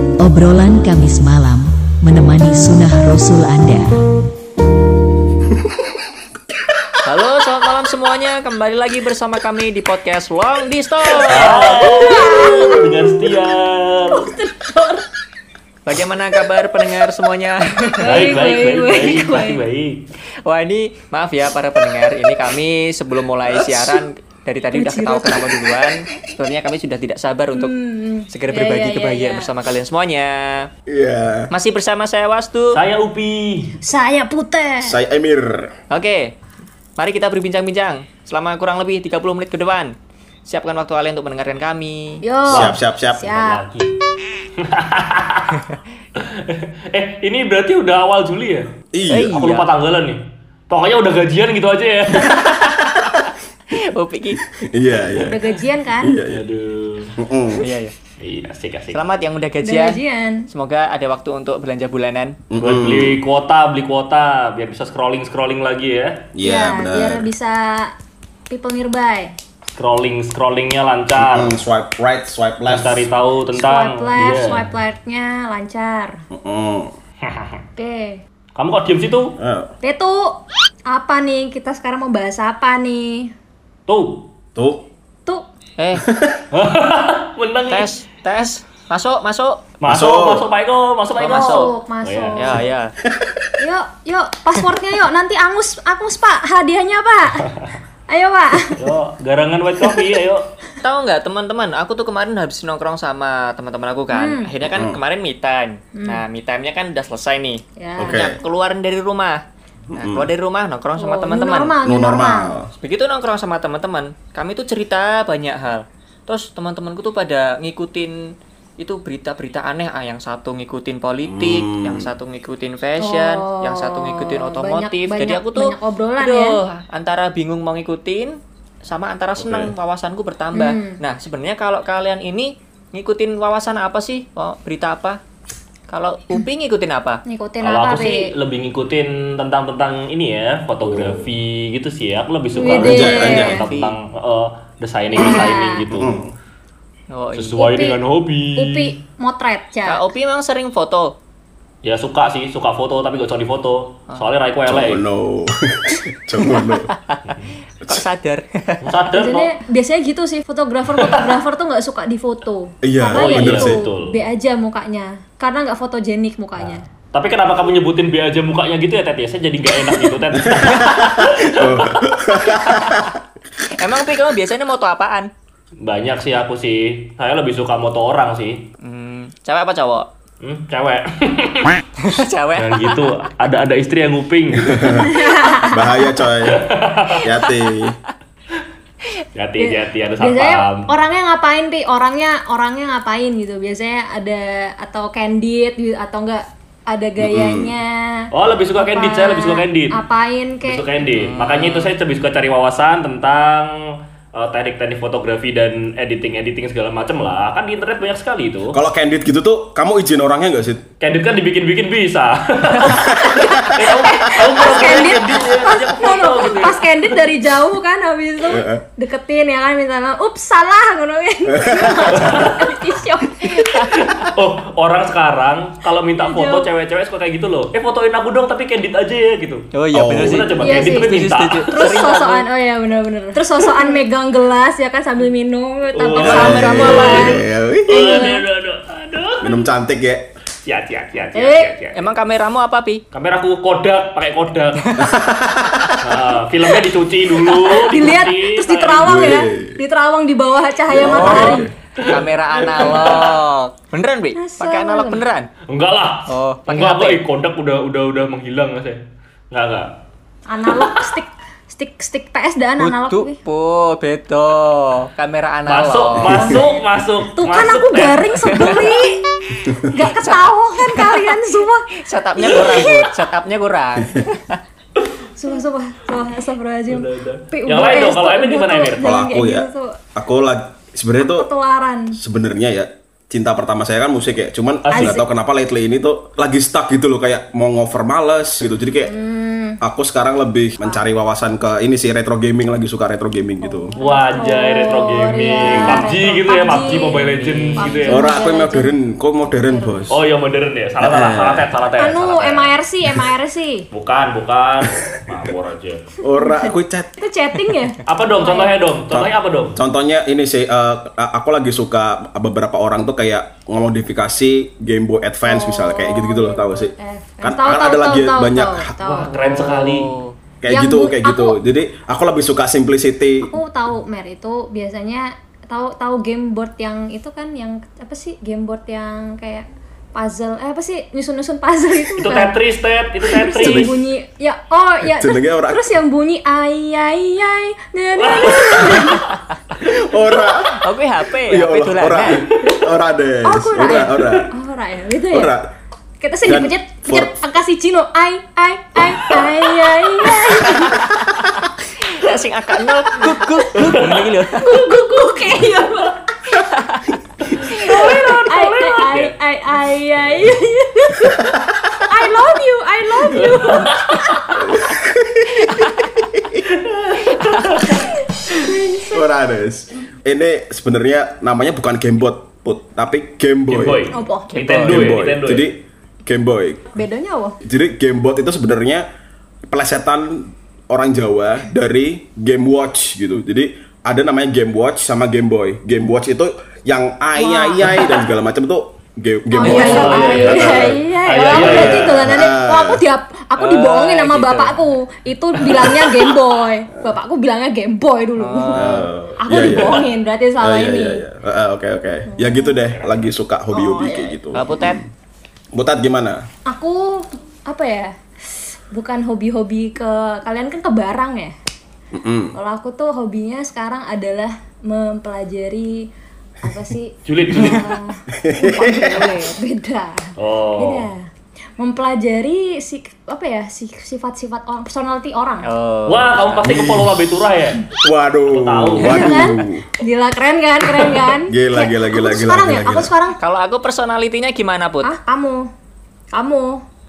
Obrolan Kamis malam menemani sunnah Rasul Anda. Halo, selamat malam semuanya. Kembali lagi bersama kami di podcast Long Distance. dengan Stian. Bagaimana kabar pendengar semuanya? Baik, baik, baik, baik, baik, baik, baik. Wah, ini maaf ya para pendengar. Ini kami sebelum mulai siaran dari tadi udah ketawa ketawa duluan. Sebenarnya kami sudah tidak sabar untuk segera ya, berbagi ya, ya, kebahagiaan ya. bersama kalian semuanya. Iya. Masih bersama saya Wastu. Saya Upi. Saya Putih. Saya Emir. Oke, mari kita berbincang-bincang selama kurang lebih 30 menit ke depan. Siapkan waktu kalian untuk mendengarkan kami. Yo. Siap, siap, siap. Siap. Lagi. eh, ini berarti udah awal Juli ya? Iya. Aku lupa tanggalan nih. Pokoknya udah gajian gitu aja ya. Oh, Piki. Iya, iya. Udah gajian kan? Iya, iya. Aduh. Mm-mm. Iya, iya. Iya, asik, asik. Selamat yang udah Udah gajian. gajian. Semoga ada waktu untuk belanja bulanan. Buat beli kuota, beli kuota biar bisa scrolling scrolling lagi ya. Iya, benar. Nah, biar bisa people nearby. Scrolling scrollingnya lancar. Mm, swipe right, swipe left. Cari tahu tentang. Swipe left, Iya. swipe left-nya lancar. Mm-mm. Oke. Kamu kok diem situ? Hmm, Eh, Betu, apa nih? Kita sekarang mau bahas apa nih? Tuh. Tuh. Tuh, Eh, Menang. nih. tes, tes. Masuk, masuk. Masuk, Masuk. masuk Pak Eko, masuk Pak Eko. Masuk. masuk, masuk. Oh, Ya, ya. Yuk, yuk, passwordnya yuk. Nanti angus, angus pak, hadiahnya pak. Ayo pak. Yo, garangan white coffee ayo. Tahu nggak teman-teman, aku tuh kemarin habis nongkrong sama teman-teman aku kan. Akhirnya kan kemarin me time. Nah, me time-nya kan udah selesai nih. Ya. Oke. Nah, keluar dari rumah. Nah, keluar dari rumah nongkrong sama Oh, new teman-teman. normal, Nu new normal. normal. Begitu nongkrong sama teman-teman, kami tuh cerita banyak hal. Terus teman-temanku tuh pada ngikutin itu berita-berita aneh ah yang satu ngikutin politik, yang satu ngikutin fashion, Oh, yang satu ngikutin banyak- otomotif. Jadi banyak- aku tuh banyak obrolan aduh, ya. antara bingung mau ngikutin sama antara senang wawasanku bertambah. Hmm. Nah, sebenarnya kalau kalian ini ngikutin wawasan apa sih? Oh, berita apa? Kalau Upi ngikutin apa? Ngikutin Kalau apa, aku sih Be? lebih ngikutin tentang tentang ini ya, fotografi gitu sih. ya. Aku lebih suka Widih. belajar Anjay, tentang tentang eh, designing designing gitu. Oh, iya. Sesuai Upi. dengan hobi. Upi, motret, ya. Kak Upi memang sering foto. Ya suka sih, suka foto tapi gak usah di foto. Ah. Soalnya Raiko elek. Jomono. Jomono. Kok sadar? Sadar no. Biasanya, biasanya gitu sih fotografer fotografer tuh nggak suka difoto. Iya, Karena oh ya iya, itu betul. B aja mukanya. Karena nggak fotogenik mukanya. Tapi kenapa kamu nyebutin B aja mukanya gitu ya, Tet? Ya, saya jadi gak enak gitu, Tet. Emang Pi kamu biasanya moto apaan? Banyak sih aku sih. Saya lebih suka moto orang sih. Hmm, cewek apa cowok? Hmm, cewek. cewek. Jangan gitu. Ada ada istri yang nguping gitu. Bahaya, coy. Hati. Jati, jati, ada biasanya satpam. orangnya ngapain pi? Orangnya orangnya ngapain gitu? Biasanya ada atau candid gitu, atau enggak ada gayanya. Oh lebih suka candid, Apa- saya lebih suka candid. Apain Lebih kek? suka candid. Makanya itu saya lebih suka cari wawasan tentang eh, teknik-teknik fotografi dan editing-editing segala macam lah. Kan di internet banyak sekali itu. Kalau candid gitu tuh, kamu izin orangnya nggak sih? Candid kan dibikin-bikin bisa. eh, kamu, kamu Pas candid, ya, ajak foto gitu. pas candid dari jauh kan habis itu deketin ya kan misalnya, ups salah ngono kan. Di shock. Oh, orang sekarang kalau minta foto cewek-cewek suka kayak gitu loh. Eh fotoin aku dong tapi candid aja ya gitu. Oh iya Oh. bener sih. Gimana coba Iya candid sih. tapi Setuju, minta. setuju. Terus Sering sosokan, oh iya, ya benar-benar. Terus sosokan megang gelas ya kan sambil minum tampak Oh, sabar sama kan. Eh, Iya, wih. Aduh, aduh, aduh, aduh. Minum cantik ya. Cia, cia, cia, cia, Eh. cia, cia. Emang kameramu apa Pi? kamera aku kodak pakai kodak Nah, filmnya dicuci dulu Dilihat dicuci, terus pakai- diterawang ya. Wih. Diterawang di bawah cahaya matahari. Kamera analog. Beneran Pi? Masa Pakai analog lu? beneran? enggak lah Oh, pakai enggak HP. apa eh, kodak udah udah udah menghilang nggak saya enggak enggak Analog stick stick stick PS dan analog Utuh wih. po beto. Kamera analog. masuk masuk masuk Tuh kan masuk, aku Teh. garing sebeli. Gak ketawa kan kalian semua. Setupnya kurang, Bu. Setupnya kurang. Sumpah, sumpah, sumpah, astagfirullahaladzim Udah, udah. Pi, Yang udah, lain eh, dong, kalau stop, Emir gua gimana, tuh Emir? Kalau jangan aku kayak ya, gitu, tuh. aku lagi sebenarnya tuh Ketularan sebenarnya ya cinta pertama saya kan musik ya cuman Asik. nggak tahu kenapa lately ini tuh lagi stuck gitu loh kayak mau ngover males gitu jadi kayak Hmm. aku sekarang lebih mencari wawasan ke ini sih retro gaming lagi suka retro gaming gitu. Oh. Wajah retro gaming, iya. PUBG gitu ya, PUBG. PUBG Mobile Legends gitu ya. Orang aku yang modern, kok modern bos? Oh iya modern ya, salah salah salah tet salah tet. Anu Eh, salah tet. MIRC, MIRC. Bukan bukan, mabur aja. Orang aku chat. Itu chatting ya? Apa dong contohnya dong? Contohnya apa dong? Contohnya ini sih, eh, aku lagi suka beberapa orang tuh kayak ngemodifikasi Game Boy Advance misalnya kayak gitu-gitu loh tahu sih. Tahu, Kan, kan tahu, ada tahu, lagi tahu, banyak tahu, tahu. Wah keren sekali. Oh. kayak Yang gitu bu- kayak gitu. aku- Jadi aku lebih suka simplicity. Aku tahu Mer itu biasanya tahu tahu game board yang itu kan yang apa sih game board yang kayak puzzle eh apa sih nyusun-nyusun puzzle itu Itu bukan? Tetris tet, itu terus yang Tetris. bunyi ya oh ya terus, Jenenge ora- terus yang bunyi ay ay ay nah, nah, Ora, Aku HP, Eh, ya HP Allah, ora, dolanan. ora deh, oh aku ora, ora, oh ora ya gitu ya ora. kita sih Dan dipencet pencet for- angka si Cino ay ay ay ay ay ay Ya, Sing akak nol, guk guk guk. Ini lagi lho. gugu gugu kayak ya ay ay ay ay ay ay I love you, I love you. Ora Des. Ini sebenarnya namanya bukan Gamebot, Put, tapi Game Boy. Game Boy. Apa? Nintendo Game ya, Boy. Nintendo. ya. Jadi Game Boy. Bedanya apa? Jadi Gamebot itu sebenarnya pelesetan orang Jawa dari Game Watch gitu. Jadi ada namanya Game Watch sama Game Boy. Game Watch itu yang ai ai ai dan segala macam itu Game, game Oh iya, Boy. iya, Oh, iya, iya, iya, iya. Iya, Oh, iya, berarti iya. dolanannya, Ah. oh aku dia, aku dibohongin sama gitu. bapakku. Itu bilangnya Game Boy. Bapakku bilangnya Game Boy dulu. Aku Iya, iya. dibohongin berarti Oh, salah iya, ini. iya, iya. Eh, eh, Oke oke. Ya gitu deh. Lagi suka Oh, hobi-hobi iya, kayak gitu. Apa Tet? Butat gimana? Aku apa ya? Bukan hobi-hobi ke kalian kan ke barang ya. Mm-mm. Kalau aku tuh hobinya sekarang adalah mempelajari apa sih? Julid, julid. Eh, bukan julid, beda. Oh. Beda. Mempelajari si apa ya? si- sifat-sifat orang, personality orang. Oh. Wah, kamu pasti ke Pulau Wabe Turah ya? Waduh. Tahu. Keren kan? Waduh. Gila keren kan? Keren kan? Gila, Kayak gila, aku gila, tuh gila, Sekarang gila, ya, aku gila. sekarang Kalau aku personalitinya gimana, Put? ah kamu. Kamu.